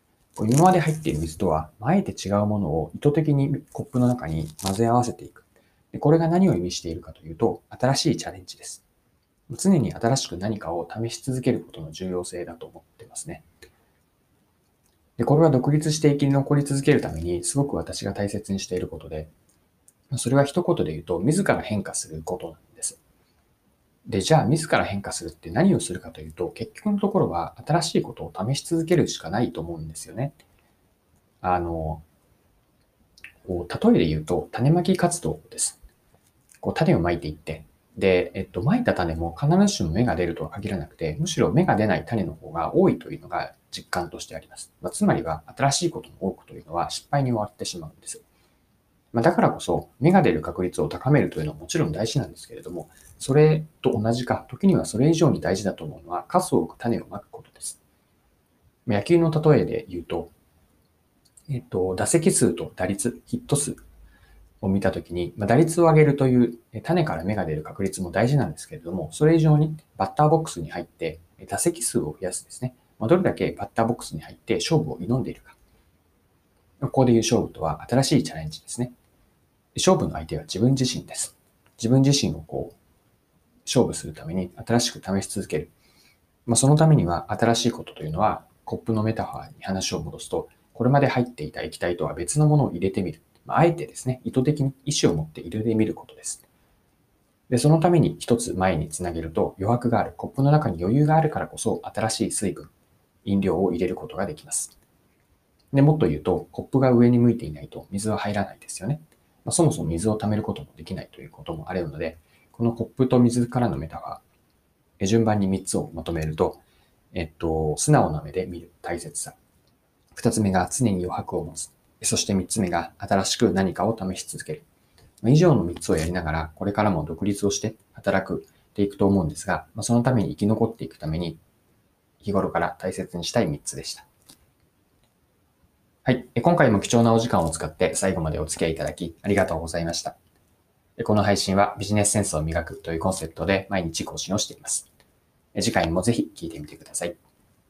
今まで入っている水とは、あえて違うものを意図的にコップの中に混ぜ合わせていく。これが何を意味しているかというと、新しいチャレンジです。常に新しく何かを試し続けることの重要性だと思ってますね。で、これは独立して生き残り続けるために、すごく私が大切にしていることで、それは一言で言うと、自ら変化することなんです。で、じゃあ自ら変化するって何をするかというと、結局のところは新しいことを試し続けるしかないと思うんですよね。あの、こう例えで言うと、種まき活動です。こう種をまいていって、で、えっと、まいた種も必ずしも芽が出るとは限らなくて、むしろ芽が出ない種の方が多いというのが実感としてあります。まあ、つまりは、新しいことの多くというのは失敗に終わってしまうんです。まあ、だからこそ、芽が出る確率を高めるというのはもちろん大事なんですけれども、それと同じか、時にはそれ以上に大事だと思うのは、数多く種をまくことです。野球の例えで言うと、えっと、打席数と打率、ヒット数を見たときに、まあ、打率を上げるという種から芽が出る確率も大事なんですけれども、それ以上にバッターボックスに入って打席数を増やすですね。まあ、どれだけバッターボックスに入って勝負を挑んでいるか。ここで言う勝負とは新しいチャレンジですね。勝負の相手は自分自身です。自分自身をこう、勝負するために新しく試し続ける。まあ、そのためには新しいことというのは、コップのメタファーに話を戻すと、これまで入っていた液体とは別のものを入れてみる。まあ、あえてですね、意図的に意思を持って入れてみることです。で、そのために一つ前につなげると余白がある。コップの中に余裕があるからこそ新しい水分、飲料を入れることができます。で、もっと言うと、コップが上に向いていないと水は入らないですよね。まあ、そもそも水を溜めることもできないということもあるので、このコップと水からのメタは、順番に3つをまとめると、えっと、素直な目で見る大切さ。2つ目が常に余白を持つ。そして3つ目が新しく何かを試し続ける。以上の3つをやりながら、これからも独立をして働くっていくと思うんですが、そのために生き残っていくために、日頃から大切にしたい3つでした。はい。今回も貴重なお時間を使って最後までお付き合いいただきありがとうございました。この配信はビジネスセンスを磨くというコンセプトで毎日更新をしています。次回もぜひ聞いてみてください。